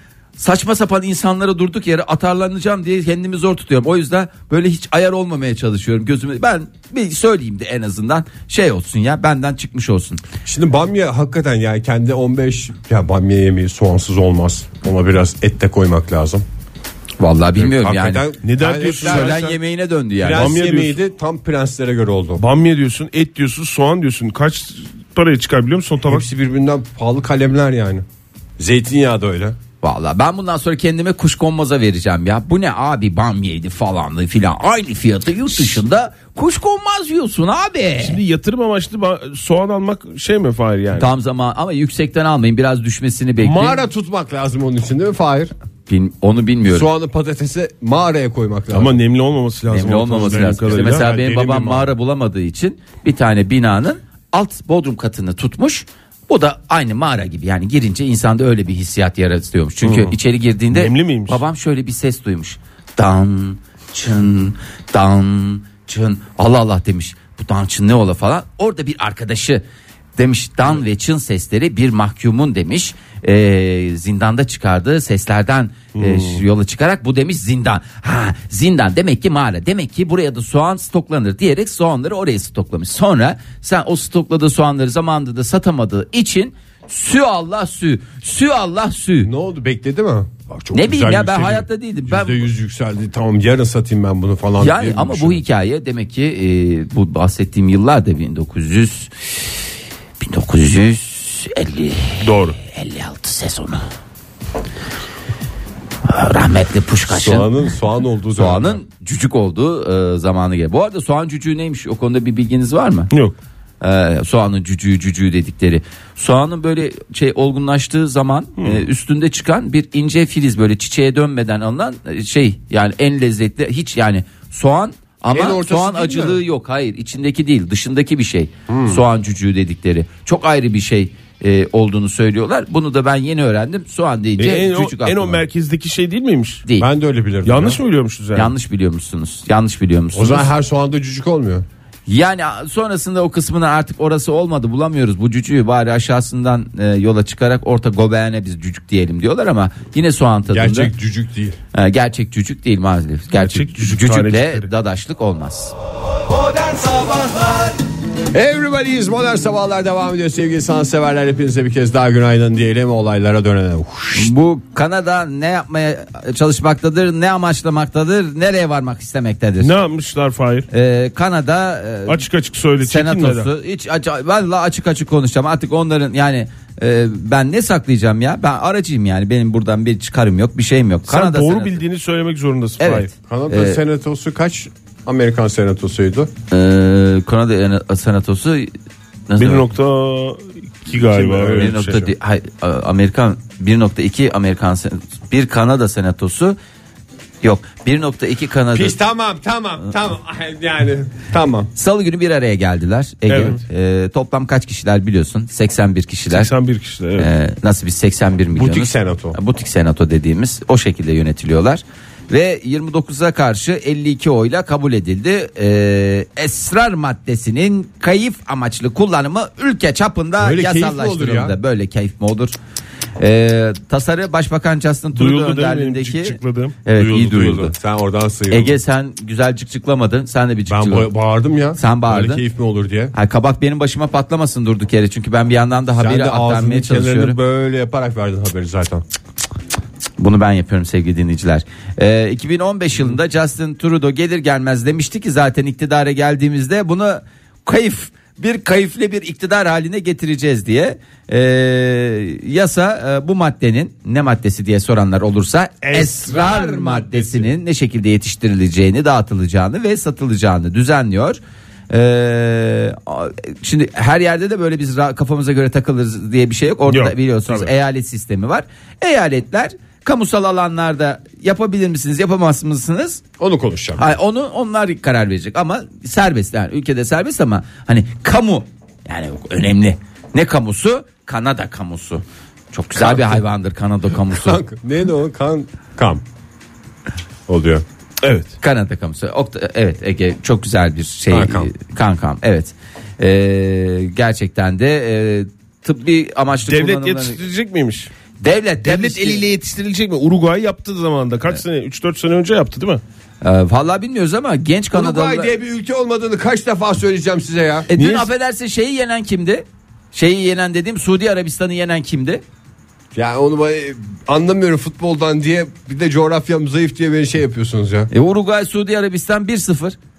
Saçma sapan insanlara durduk yere atarlanacağım diye kendimi zor tutuyorum. O yüzden böyle hiç ayar olmamaya çalışıyorum gözüme. Ben bir söyleyeyim de en azından şey olsun ya benden çıkmış olsun. Şimdi bamya hakikaten yani kendi 15 ya bamya yemeği soğansız olmaz. Ona biraz et de koymak lazım. Vallahi bilmiyorum yani. Hakikaten Neden yani diyorsun etler- Öğlen yemeğine döndü yani. Prens Bamya yemeği de tam prenslere göre oldu. Bamya diyorsun, et diyorsun, soğan diyorsun. Kaç paraya çıkar biliyor musun o tabak? Hepsi birbirinden pahalı kalemler yani. Zeytinyağı da öyle. Valla ben bundan sonra kendime kuşkonmaza vereceğim ya. Bu ne abi bamyeydi falanlı filan. Aynı fiyatı yurt dışında kuşkonmaz yiyorsun abi. Şimdi yatırım amaçlı ba- soğan almak şey mi Fahir yani? Tam zaman ama yüksekten almayın biraz düşmesini bekleyin. Mağara tutmak lazım onun için değil mi Fahir? Bil- onu bilmiyorum. Soğanı patatesi mağaraya koymak lazım. Ama nemli olmaması lazım. Nemli ortamın olmaması benim lazım. İşte kadarıyla. mesela Ha, benim derin bir babam mağara bulamadığı için bir tane binanın alt bodrum katını tutmuş. Bu da aynı mağara gibi yani girince insanda öyle bir hissiyat yaratıyormuş. Çünkü içeri girdiğinde Nemli miymiş? babam şöyle bir ses duymuş. Dan çın dan Çın Allah Allah demiş. Bu dan çın ne ola falan. Orada bir arkadaşı demiş dan ve çın sesleri bir mahkumun demiş. e, zindanda çıkardığı seslerden e, yola çıkarak bu demiş zindan. Ha zindan demek ki mağara. Demek ki buraya da soğan stoklanır diyerek soğanları oraya stoklamış. Sonra sen o stokladığı soğanları zamanında da satamadığı için sü Allah sü. Sü Allah sü. Ne oldu bekledi mi? Aa, çok Ne bileyim güzel ya ben yükseldi. hayatta değildim. Ben Yüzde yüz yükseldi tamam yarın satayım ben bunu falan. yani diye ama bu düşünüyorum. hikaye demek ki e, bu bahsettiğim yıllarda 1900 1950 Doğru. 56 sezonu. Rahmetli Puşkaş'ın Soğanın soğan olduğu dönem. soğanın cücük olduğu e, zamanı gel. Bu arada soğan cücüğü neymiş? O konuda bir bilginiz var mı? Yok. Ee, soğanın cücüğü cücüğü dedikleri. Soğanın böyle şey olgunlaştığı zaman e, üstünde çıkan bir ince filiz böyle çiçeğe dönmeden alınan e, şey yani en lezzetli hiç yani soğan En ama ortası soğan değil mi? acılığı yok. Hayır içindeki değil dışındaki bir şey. Soğan cücüğü dedikleri. Çok ayrı bir şey e, olduğunu söylüyorlar. Bunu da ben yeni öğrendim. Soğan E, deyince en, o, cücük en o aklıma. merkezdeki şey değil miymiş? Şey, değil. Ben de öyle bilirdim. Yanlış ya. mı biliyormuşuz yani? Yanlış biliyormuşsunuz. Yanlış biliyormuşsunuz. O zaman her soğanda cücük olmuyor. Yani sonrasında o kısmını artık orası olmadı bulamıyoruz. Bu cücüğü bari aşağısından e, yola çıkarak orta gobeğene biz cücük diyelim diyorlar ama yine soğan tadında. Gerçek cücük değil. E, gerçek cücük değil maalesef. Gerçek, Gerçek cücük cücükle tanecikleri. dadaşlık olmaz. Everybody's Modern Sabahlar devam ediyor sevgili sanatseverler. Hepinize bir kez daha günaydın diyelim olaylara dönelim. Bu Kanada ne yapmaya çalışmaktadır, ne amaçlamaktadır, nereye varmak istemektedir? Ne yapmışlar Fahir? E, Kanada e, Açık açık söyle. çekinmeden. senatosu hiç aç, vallahi açık açık konuşacağım artık onların yani e, ben ne saklayacağım ya ben aracıyım yani benim buradan bir çıkarım yok bir şeyim yok. Sen doğru Senatosu- bildiğini söylemek zorundasın Fahir. Evet. Kanada Ee, senatosu kaç? Amerikan senatosuydu. Ee, Kanada en- senatosu nasıl? 1.2 galiba. Kim? öyle bir 1.2 şey. hayır, a- Amerikan 1.2 Amerikan sen- bir Kanada senatosu yok 1.2 Kanada. Biz tamam tamam tamam yani tamam. Salı günü bir araya geldiler. Ege. Evet. Ee, toplam kaç kişiler biliyorsun? 81 kişiler. 81 kişiler. Evet. Ee, nasıl biz 81 milyonuz. Butik senato. Butik senato dediğimiz o şekilde yönetiliyorlar. Ve 29'a karşı 52 oyla kabul edildi. Ee, esrar maddesinin kayıp amaçlı kullanımı ülke çapında Böyle keyif mi olur yasallaştırıldı. ya? Böyle keyif mi olur? Ee, tasarı Başbakan Justin Duyuldu değil mi Trudeau benim önderliğindeki... cık cıkladığım? Evet iyi duyuldu. Sen oradan sıyırdın. Ege sen güzel cıkcıklamadın. Sen de bir ben cıkcıkla. ba- bağırdım ya. Sen bağırdın. Böyle keyif mi olur diye. Ha, kabak benim başıma patlamasın durduk yere. Çünkü ben bir yandan da Sen haberi de ağzının aktarmaya çalışıyorum. kenarını böyle yaparak verdin haberi zaten. Bunu ben yapıyorum sevgili dinleyiciler. Ee, 2015 yılında Justin Trudeau gelir gelmez demişti ki zaten iktidara geldiğimizde bunu kayıf bir kayıflı bir iktidar haline getireceğiz diye. Ee, yasa e, bu maddenin ne maddesi diye soranlar olursa esrar, maddesinin ne şekilde yetiştirileceğini, dağıtılacağını ve satılacağını düzenliyor. Ee, a- şimdi her yerde de böyle biz ra- kafamıza göre takılırız diye bir şey yok. Orada Yok, da biliyorsunuz tabii. eyalet sistemi var. Eyaletler kamusal alanlarda yapabilir misiniz yapamaz mısınız? Onu konuşacağım. Hayır, onu onlar karar verecek ama serbest yani ülkede serbest ama hani kamu yani önemli. Ne kamusu? Kanada kamusu. Çok güzel bir hayvandır Kanada kamusu. Kank, neydi o? Kan, kam. Oluyor. evet. Kanada kamusu. Okta- evet Ege çok güzel bir şey. Kankam. Kankam, evet. Ee, gerçekten de e, tıbbi amaçlı Devlet kullanımları- yetiştirecek miymiş? Devlet, Devlet eliyle yetiştirilecek mi? Uruguay yaptı zamanında. Kaç sene? 3-4 sene önce yaptı değil mi? Ee, vallahi bilmiyoruz ama genç Uruguay Kanadalılar. diye bir ülke olmadığını kaç defa söyleyeceğim size ya. E, dün Niye- affedersin şeyi yenen kimdi? Şeyi yenen dediğim Suudi Arabistan'ı yenen kimdi? Yani onu ben- anlamıyorum futboldan diye bir de coğrafyam zayıf diye beni şey yapıyorsunuz ya. E, Uruguay Suudi Arabistan 1-0.